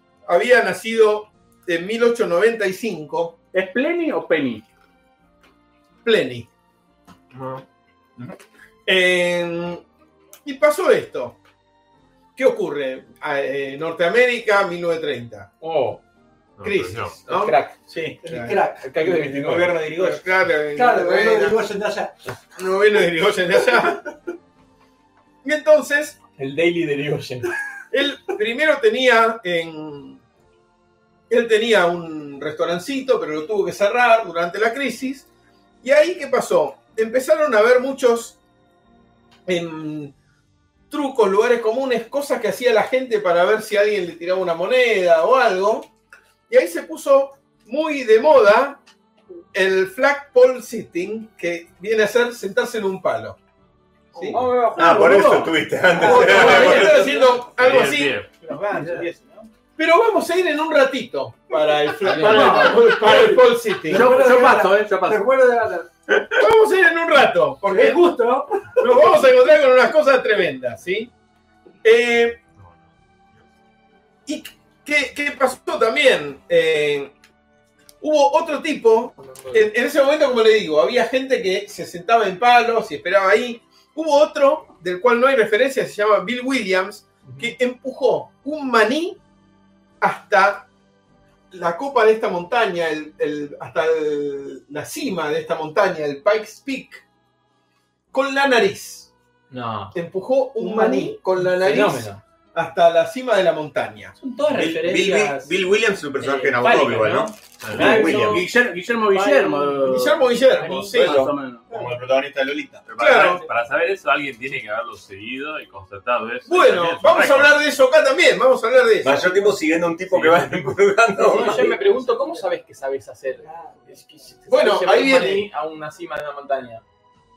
había nacido en 1895. ¿Es Pleny o Penny? Pleny. Eh, y pasó esto. ¿Qué ocurre? Ah, eh, Norteamérica, 1930. Oh, No, Crisis, pero ¿no? crack. Sí. el crack. El crack de El 29. gobierno de Irigoyen. Este Claro, eh, Claro, novela- bueno, de allá. novela de Irigoyen de allá. Y entonces, El Daily de Irigoyen. Él primero tenía en. Él tenía un restaurancito, pero lo tuvo que cerrar durante la crisis. Y ahí, ¿qué pasó? Empezaron a ver muchos em, trucos, lugares comunes, cosas que hacía la gente para ver si alguien le tiraba una moneda o algo. Y ahí se puso muy de moda el flagpole sitting, que viene a ser sentarse en un palo. ¿Sí? Oh, Ah, por eso estuviste antes. Oh, Como que podría estar haciendo algo Bien, así. bien. Pero van, Ah, ya empieza, ¿no? Pero vamos a ir en un ratito para el, fla- para el- para el pole sitting. Yo, yo paso, ¿eh? Yo paso. Recuerdo de la Vamos a ir en un rato, porque Es justo, ¿no? nos vamos a encontrar con unas cosas tremendas, ¿sí? Eh, ¿Y qué, qué pasó también? Eh, hubo otro tipo, en, en ese momento, como le digo, había gente que se sentaba en palos y esperaba ahí. Hubo otro, del cual no hay referencia, se llama Bill Williams, que empujó un maní hasta la copa de esta montaña, el- el- hasta el- la cima de esta montaña, el Pikes Peak, con la nariz No. empujó un, Un maní, maní. con la nariz Fenómeno. hasta la cima de la montaña. Son todas Bill, referencias. Bill- Bill Williams es un personaje eh, en Nabucco pálidas, igual, ¿no? ¿no? Bill Williams. Ah, Guillermo, Guillermo, Guillermo. Guillermo Guillermo, Maní, sí. Más o menos. Como el protagonista de Lolita. Pero para, Claro. para saber eso, alguien tiene que haberlo seguido y constatado eso. También Bueno, es un vamos a récord. hablar de eso acá también, vamos a hablar de eso. Mayor tiempo siguiendo a un tipo Sí. que va empujando. No, yo me pregunto, ¿cómo sabes que sabes hacer? Es que se- se Bueno, lleva ahí un viene. maní A una cima de una montaña.